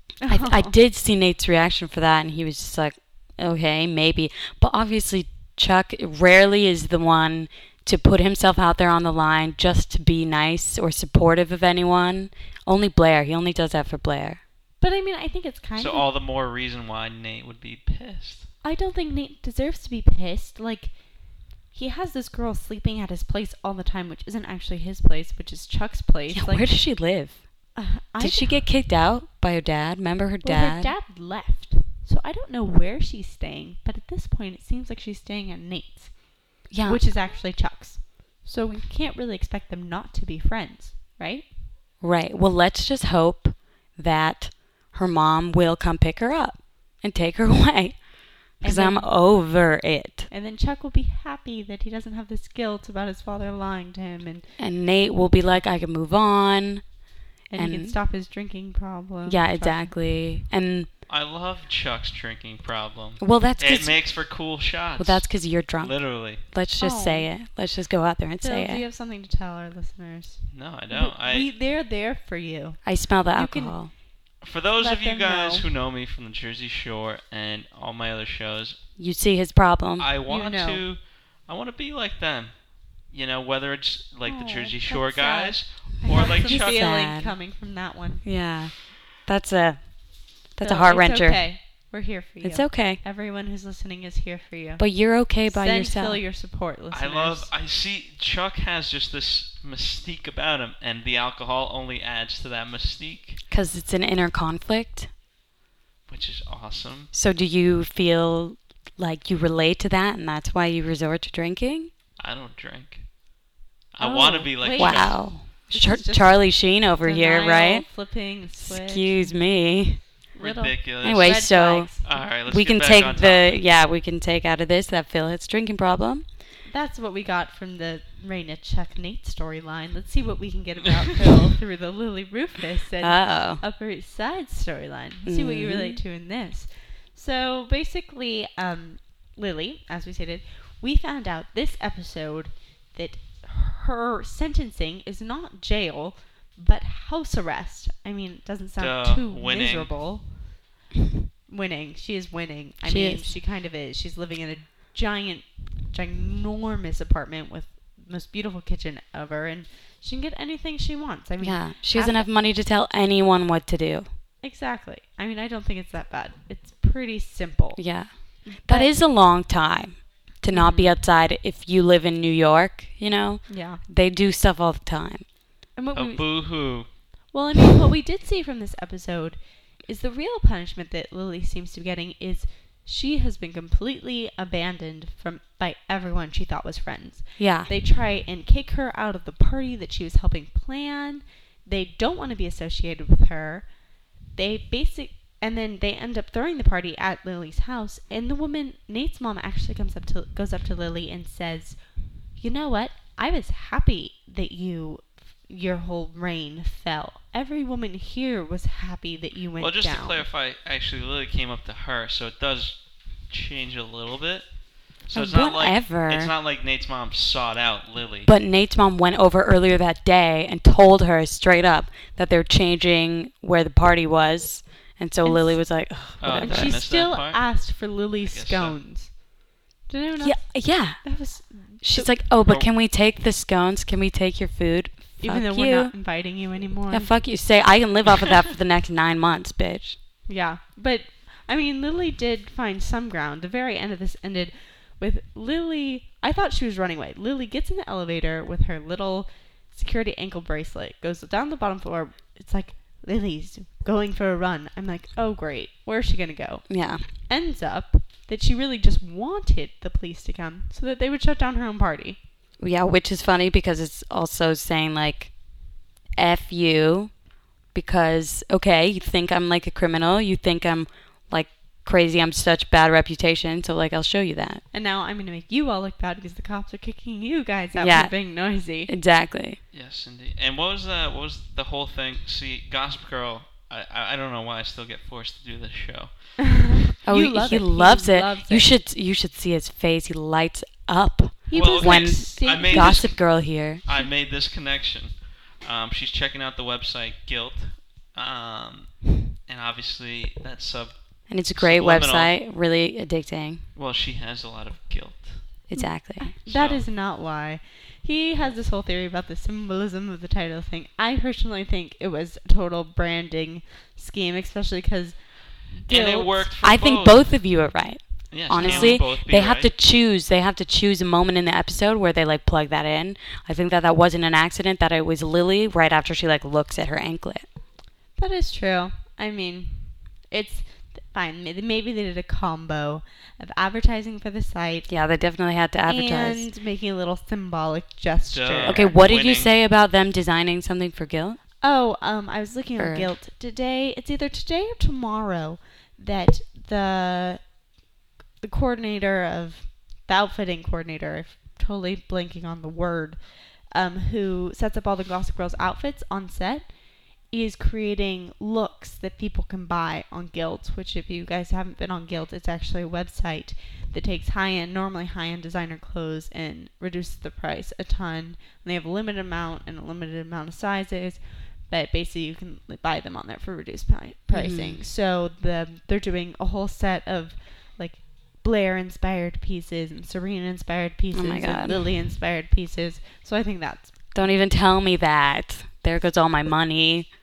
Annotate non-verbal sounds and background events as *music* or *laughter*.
I, *laughs* I did see Nate's reaction for that, and he was just like, okay, maybe. But obviously, Chuck rarely is the one to put himself out there on the line just to be nice or supportive of anyone. Only Blair. He only does that for Blair. But I mean, I think it's kind So of. all the more reason why Nate would be pissed. I don't think Nate deserves to be pissed. Like, he has this girl sleeping at his place all the time, which isn't actually his place, which is Chuck's place. Yeah, like, where does she live? uh, I Did she don't- get kicked out by her dad? Remember her Well, dad? her dad left, so I don't know where she's staying. But at this point, it seems like she's staying at Nate's, Yeah. which is actually Chuck's. So we can't really expect them not to be friends, right? Right. Well, let's just hope that her mom will come pick her up and take her *laughs* away. Because And I'm then- over it. And then Chuck will be happy that he doesn't have this guilt about his father lying to him, and And Nate will be like, I can move on. and, he can And- stop his drinking problem. Yeah, Chuck- exactly. And I love Chuck's drinking problem. well, that's It because makes for cool shots. well, that's because you're drunk. literally. Let's just Oh. say it. Let's just go out there and Phil, say do you it. have something to tell our listeners? No, I don't. I we, they're there for you. I smell the you can- alcohol. for those let of you them guys know. who know me from the Jersey Shore and all my other shows, You see his problem. I want Um, know. to I want to be like them. You know, whether it's like the Oh, Jersey that's Shore sad. guys I or have like some Chuck. feeling Sad. coming from that one. yeah, that's a that's So a heart Oh, it's wrencher. Okay. We're here for you. It's okay. Everyone who's listening is here for you. But you're okay by Send yourself. Phil your support, I listeners. love. I see Chuck has just this mystique about him, and the alcohol only adds to that mystique, Because it's an inner conflict. which is awesome. So do you feel like you relate to that and that's why you resort to drinking? I don't drink. I Oh, want to be like wait. Chuck. Wow. This Char- is just Charlie Sheen over here, Denial, right? Flipping, switch, Excuse me. little Ridiculous. Anyway, red so flags. All right, let's we get can back take on the topic. yeah, we can take out of this that Phil hits drinking problem. That's what we got from the Raina Chuck Nate storyline. Let's see what we can get *laughs* about Phil through the Lily Rufus and Oh. Upper East Side storyline. Let's See what you relate to in this. So basically, um, Lily, as we stated, we found out this episode that her sentencing is not jail, but house arrest. I mean, it doesn't sound Duh, too winning. miserable. *laughs* Winning. She is winning. I She mean, is. she kind of is. She's living in a giant, ginormous apartment with the most beautiful kitchen ever, and she can get anything she wants. I mean, Yeah. She has after- enough money to tell anyone what to do. Exactly. I mean, I don't think it's that bad. It's pretty simple. Yeah. But- Mm-hmm. that is a long time to not be outside if you live in New York, you know? Yeah. They do stuff all the time. And what Oh, we, boo hoo. well, I mean, what we did see from this episode is the real punishment that Lily seems to be getting is she has been completely abandoned from by everyone she thought was friends. Yeah. They try and kick her out of the party that she was helping plan. They don't want to be associated with her. They basic and then they end up throwing the party at Lily's house and the woman Nate's mom actually comes up to goes up to Lily and says, "You know what? I was happy that you your whole reign fell. Every woman here was happy that you went Well, just down." to clarify, actually, Lily came up to her, so it does change a little bit. So Uh, it's not whatever. like it's not like Nate's mom sought out Lily. But Nate's mom went over earlier that day and told her straight up that they're changing where the party was. And so And Lily s- was like, "Ugh, Oh, whatever. and I she missed that still part. asked for Lily's guess so. scones. Did anyone else? yeah, yeah. That was She's like, oh, but Oh. can we take the scones? Can we take your food? even fuck though you. we're not inviting you anymore. yeah, fuck you. Say, I can live off of that for the next nine months, bitch. Yeah, but I mean, Lily did find some ground. The very end of this ended with Lily. I thought she was running away. Lily gets in the elevator with her little security ankle bracelet, goes down the bottom floor. It's like Lily's going for a run. I'm like, oh great, where's she gonna go? Yeah. Ends up that she really just wanted the police to come so that they would shut down her own party. Yeah, which is funny because it's also saying like F you because okay, you think I'm like a criminal, you think I'm like crazy, I'm such bad reputation, so like I'll show you that. And now I'm gonna make you all look bad because the cops are kicking you guys out Yeah. for being noisy. Exactly. yes, indeed. And what was that? What was the whole thing? See, Gossip Girl. I I I don't know why I still get forced to do this show. *laughs* Oh, You he, love he it. He loves it. loves you it. should you should see his face. He lights up. He Well, was okay, when like, I sitting- made this- Gossip Girl here. I *laughs* made this connection. Um, she's checking out the website Guilt, um, and obviously that sub. And it's a great Subliminal. website, really addicting. Well, she has a lot of guilt. Exactly. That So- is not why. He has this whole theory about the symbolism of the title thing. I personally think it was a total branding scheme, especially because And it worked. For I think both. both of you are right. Yes, can't we honestly both be they have right? to choose they have to choose a moment in the episode where they like plug that in i think that that wasn't an accident that it was lily right after she like looks at her anklet That is true. I mean, it's fine. May- Maybe they did a combo of advertising for the site yeah they definitely had to advertise and making a little symbolic gesture. Duh. okay what did you Winning. say about them designing something for guilt Oh, um, I was looking Or- at guilt today. It's either today or tomorrow that the the coordinator of the outfitting coordinator, I'm totally blanking on the word, um, who sets up all the Gossip Girls outfits on set, is creating looks that people can buy on Guilt. Which, if you guys haven't been on Guilt, it's actually a website that takes high end, normally high end designer clothes and reduces the price a ton. And they have a limited amount and a limited amount of sizes, but basically you can like, buy them on there for reduced pri- pricing. So the they're doing a whole set of like Blair inspired pieces and Serena inspired pieces Oh God. and Lily inspired pieces. So I think that's don't even tell me that there goes all my money